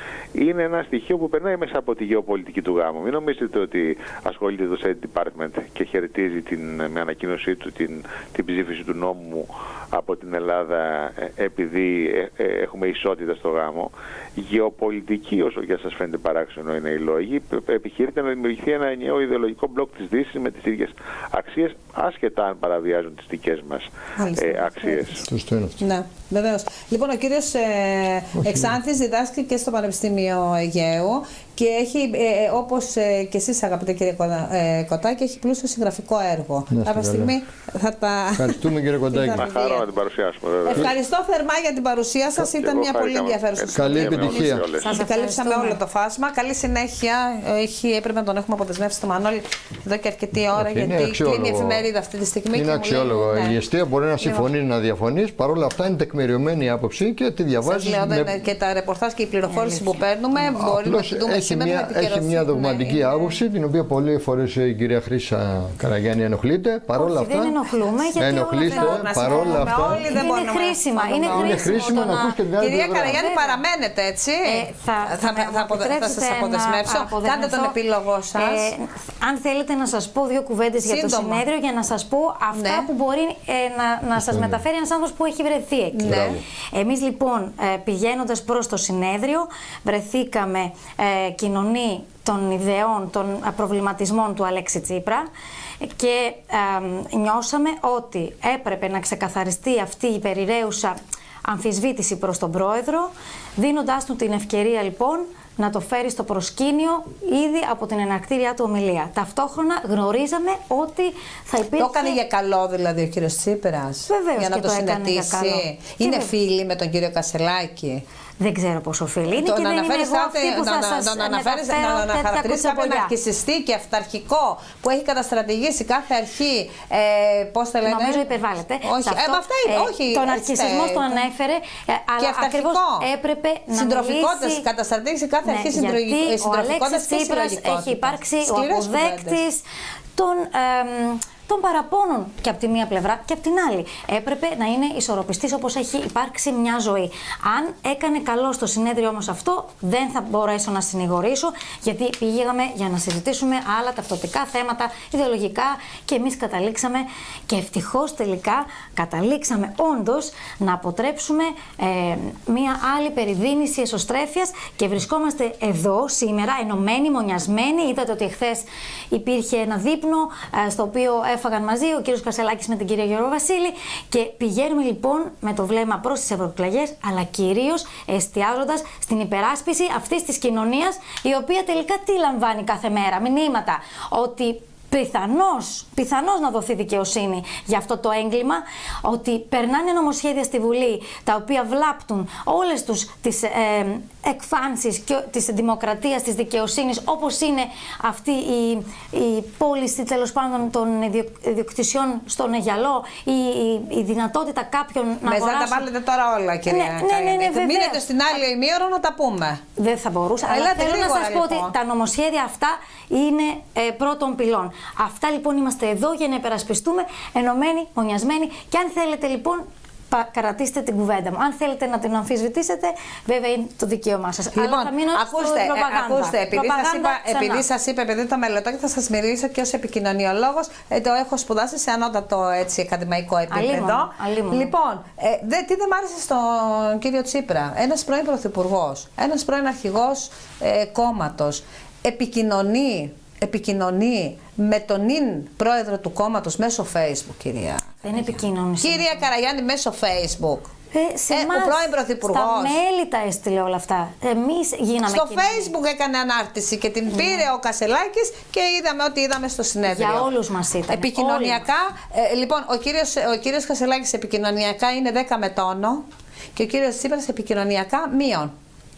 είναι ένα στοιχείο που περνάει μέσα από τη γεωπολιτική του γάμου. Μην νομίζετε ότι ασχολείται το State Department και χαιρετίζει την, με ανακοίνωσή του την, την ψήφιση του νόμου από την Ελλάδα ε, επειδή ε, έχουμε ισότητα στο γάμο. Γεωπολιτική, όσο και σας φαίνεται παράξενο είναι οι λόγοι, επιχειρείται να δημιουργηθεί ένα ενιαίο ιδεολογικό μπλοκ της Δύσης με τις ίδιες αξίες, άσχετα αν παραβιάζουν τις δικές μας ε, αξίες. Ναι, βεβαίως. Λοιπόν, ο κύριος ε, Εξάνθης διδάσκει και στο Πανεπιστήμιο Αιγαίου και έχει, ε, ε όπως ε, και εσείς, αγαπητέ κύριε ε, Κοτάκη, έχει πλούσιο συγγραφικό έργο. Κάποια στιγμή θα τα. Ευχαριστούμε κύριε Κοτάκη. Να χαρώ να την παρουσιάσουμε, βέβαια. Ευχαριστώ θερμά για την παρουσία σας. Ήταν μια πολύ ενδιαφέρουσα Καλή επιτυχία. Σας καλύψαμε όλο το φάσμα. Καλή συνέχεια. Έχει, έπρεπε να τον έχουμε αποδεσμεύσει στο Μανώλη εδώ και αρκετή ώρα, γιατί κλείνει η εφημερίδα αυτή τη στιγμή. Είναι αξιόλογο. Ναι. Η αιστεία μπορεί να συμφωνεί ή να διαφωνείς. Παρ' όλα αυτά είναι τεκμηριωμένη η άποψη και τη διαβάζεις. Και τα ρεπορτάζ και η πληροφόρηση που παίρνουμε μπορεί να τη δούμε έχει μια, έχει μια δογματική ναι, άποψη, την οποία πολλές φορές η κυρία Χρήσα Καραγιάννη ενοχλείται. Παρόλα αυτά. Δεν ενοχλούμε, γιατί ενοχλείστε. Παρόλα αυτά. Είναι χρήσιμα. Είναι χρήσιμα να ακούς και την Κυρία Καραγιάννη, παραμένετε έτσι. Ε, θα σας αποδεσμεύσω. Κάντε τον επίλογο σας. Ε, αν θέλετε να σας πω δύο κουβέντες για το συνέδριο, για να σας πω αυτά ναι. που μπορεί ε, να σας μεταφέρει ένας άνθρωπος που έχει βρεθεί εκεί. Ναι. Εμείς λοιπόν πηγαίνοντας προς το συνέδριο, βρεθήκαμε κοινωνή των ιδεών, των προβληματισμών του Αλέξη Τσίπρα και νιώσαμε ότι έπρεπε να ξεκαθαριστεί αυτή η περιραίουσα αμφισβήτηση προς τον πρόεδρο, δίνοντάς του την ευκαιρία λοιπόν να το φέρει στο προσκήνιο ήδη από την εναρκτήριά του ομιλία. Ταυτόχρονα γνωρίζαμε ότι θα υπήρχε. Το έκανε για καλό δηλαδή ο κύριος Τσίπρας. Βεβαίως για να το, το συναντήσει. Είναι φίλοι με τον κύριο Κασελάκη. Δεν ξέρω πόσο φίλοι είναι. Το να αναφέρεις κάτι, να, να, να, αναφέρεις, να, να χαρακτηρίσει κάποιον αρχισιστή και αυταρχικό που έχει καταστρατηγήσει κάθε αρχή. Ε, Πώς θα λένε; Νομίζω υπερβάλλεται. Όχι, αυτό, ε, αυτά είναι, ε, όχι. Τον αρχισισμό τον ανέφερε. Ε, αλλά ακριβώς έπρεπε να. Συντροφικότητας, καταστρατήγηση κάθε ναι, αρχή συντροφικότητας και Έχει υπάρξει ο αποδέκτης των των παραπώνων και από τη μία πλευρά και από την άλλη. Έπρεπε να είναι ισορροπιστής όπως έχει υπάρξει μια ζωή. Αν έκανε καλό στο συνέδριο όμως αυτό, δεν θα μπορέσω να συνηγορήσω, γιατί πήγαμε για να συζητήσουμε άλλα ταυτοτικά θέματα, ιδεολογικά και εμείς καταλήξαμε και ευτυχώς τελικά καταλήξαμε όντως να αποτρέψουμε ε, μια άλλη περιδίνηση εσωστρέφειας και βρισκόμαστε εδώ σήμερα ενωμένοι, μονιασμένοι. Είδατε ότι εχθές υπήρχε ένα δείπνο ε, στο οποίο έφαγαν μαζί ο κύριος Κασελάκης με την κυρία Γιώργο Βασίλη και πηγαίνουμε λοιπόν με το βλέμμα προς τις ευρωεκλογές, αλλά κυρίως εστιάζοντας στην υπεράσπιση αυτής της κοινωνίας, η οποία τελικά τι λαμβάνει κάθε μέρα. Μηνύματα ότι πιθανώς, πιθανώς να δοθεί δικαιοσύνη για αυτό το έγκλημα, ότι περνάνε νομοσχέδια στη Βουλή τα οποία βλάπτουν όλες τους τις ε, εκφάνσεις και της δημοκρατίας, της δικαιοσύνης, όπως είναι αυτή η, η πώληση τέλος πάντων των ιδιοκτησιών στον Αιγιαλό, η, η, η δυνατότητα κάποιων να Μέσα αγοράσουν... τα βάλετε τώρα όλα, κυρία ναι, ναι, ναι, ναι, Μείνετε στην άλλη ημίωρο να τα πούμε. Δεν θα μπορούσα, αλλά θέλω να σας πω ότι λοιπόν. τα νομοσχέδια αυτά είναι ε, πρώτων πυλών. Αυτά λοιπόν είμαστε εδώ για να υπερασπιστούμε ενωμένοι, μονιασμένοι και αν θέλετε λοιπόν κρατήστε την κουβέντα μου. Αν θέλετε να την αμφισβητήσετε, βέβαια είναι το δικαίωμά σας. Λοιπόν, Αλλά θα μείνω ακούστε, στο ακούστε, επειδή σας είπα, επειδή σας είπα, επειδή το μελετώ και θα σας μιλήσω και ως επικοινωνιολόγος, ε, το έχω σπουδάσει σε ανώτατο έτσι, ακαδημαϊκό επίπεδο. Λοιπόν, ε, δε, τι δεν μ' άρεσε στον κύριο Τσίπρα; Ένας πρώην πρωθυπουργός, ένας πρώην αρχηγός ε, κόμματος επικοινωνεί επικοινωνεί με τον νυν πρόεδρο του κόμματος μέσω Facebook, κυρία. Δεν επικοινωνεί. Κυρία Καραγιάννη, μέσω Facebook. Ε, σε ε, εμάς, ο πρώην Πρωθυπουργός. Στα μέλη τα έστειλε όλα αυτά. Εμείς γίναμε. Στο Facebook έκανε ανάρτηση και την ναι. πήρε ο Κασελάκης και είδαμε ό,τι είδαμε στο συνέδριο. Για όλους μας ήταν. Επικοινωνιακά. Ε, λοιπόν, ο κύριος ο κύριος Κασελάκης επικοινωνιακά είναι 10 με τόνο και ο κύριος Τσίπρας επικοινωνιακά μείον.